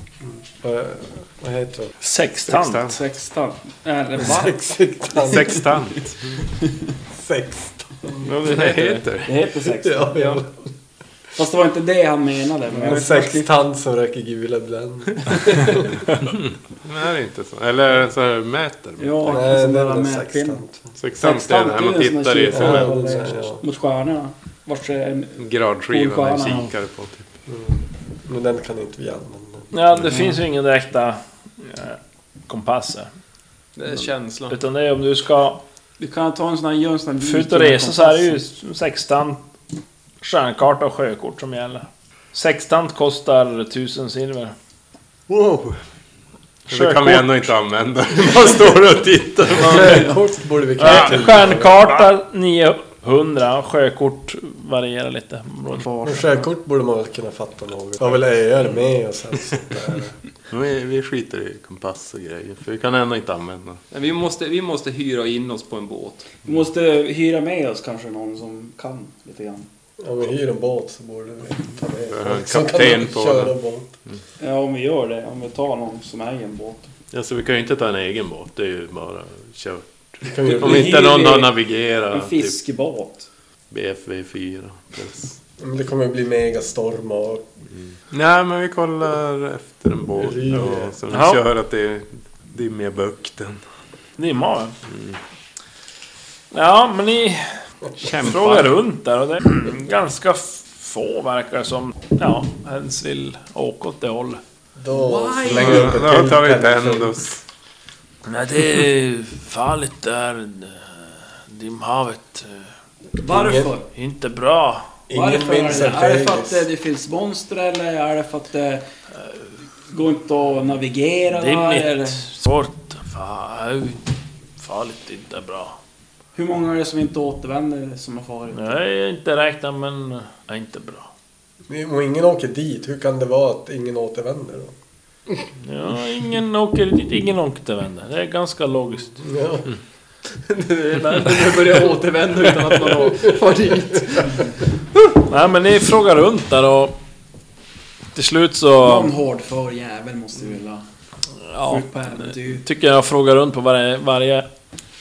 Eh, Vad heter det? Sextant. Sextan. Eller va? Sextant. Sextant. Sextant. Vad det heter. Det heter sextan. Ja, ja. Fast det var inte det han menade. Men En sextant som röker gula ibland. Nej, det är inte så. Eller så här mäter. man. Ja, Nej, det en sån är där en mätfilm. sextant. Sextant är det här man Sextant är en sån tittar där Ja, den kikare. i sin där, ja. Mot stjärnorna. Vart är en... gradskiva när jag Polstjärnan. kikar på. Typ. Men den kan inte vi använda. Ja, det finns ju ingen direkta eh, kompasser. Det är känslan. Utan det är om du ska Du kan ta en sån här... Gör en sån här För ut och resa så är det ju sextant, stjärnkarta och sjökort som gäller. Sextant kostar 1000 silver. Wow! Men Det kan vi Sjökort. ändå inte använda. Man står och tittar. Sjökort borde vi Nej, kunna till. Stjärnkarta 900 och sjökort varierar lite. Men sjökort borde man väl kunna fatta något. Har väl öar med och sen sånt där. Vi, vi skiter i kompass och grejer. För vi kan ändå inte använda. Vi måste, vi måste hyra in oss på en båt. Vi måste hyra med oss kanske någon som kan lite grann. Om vi hyr en båt så borde vi ta med folk som kapten kan på köra båt. Ja, om vi gör det. Om vi tar någon som äger en båt. Alltså vi kan ju inte ta en egen båt. Det är ju bara kört. Kan vi- Om Vi inte hyr någon har en navigerat. En Typ fiskebåt. BFV4. plus. Men Det kommer bli megastorm och Nej men vi kollar efter en båt. Riv. Och så vi Ja. kör att det är dimmiga bukten. Dimma mm. Ja, men ni frågar runt där och det är ganska få verkar det som. Ja, ens vill åka åt det hållet. då... Längre upp. Då tar vi Pendos. Nej, det är farligt där. Dimhavet. Varför? Inte bra. Ingen Varför är minns det? att Är det för att Regis... det, det finns monster eller är det för att det går inte att navigera där? Eller? Dimmigt, svårt, fa- farligt, inte bra. Hur många är det som inte återvänder som har farit? Nej, inte räknat men är inte bra. Och ingen åker dit. Hur kan det vara att ingen återvänder då? Ja, ingen åker dit, ingen återvänder. Det är ganska logiskt. Ja. Vi börjar återvända utan att man har far dit. Nej men ni frågar runt där och... Till slut så... Någon hårdför jävel måste vi vilja. Ja, Ut på äventyr. tycker jag frågar runt på varje... varje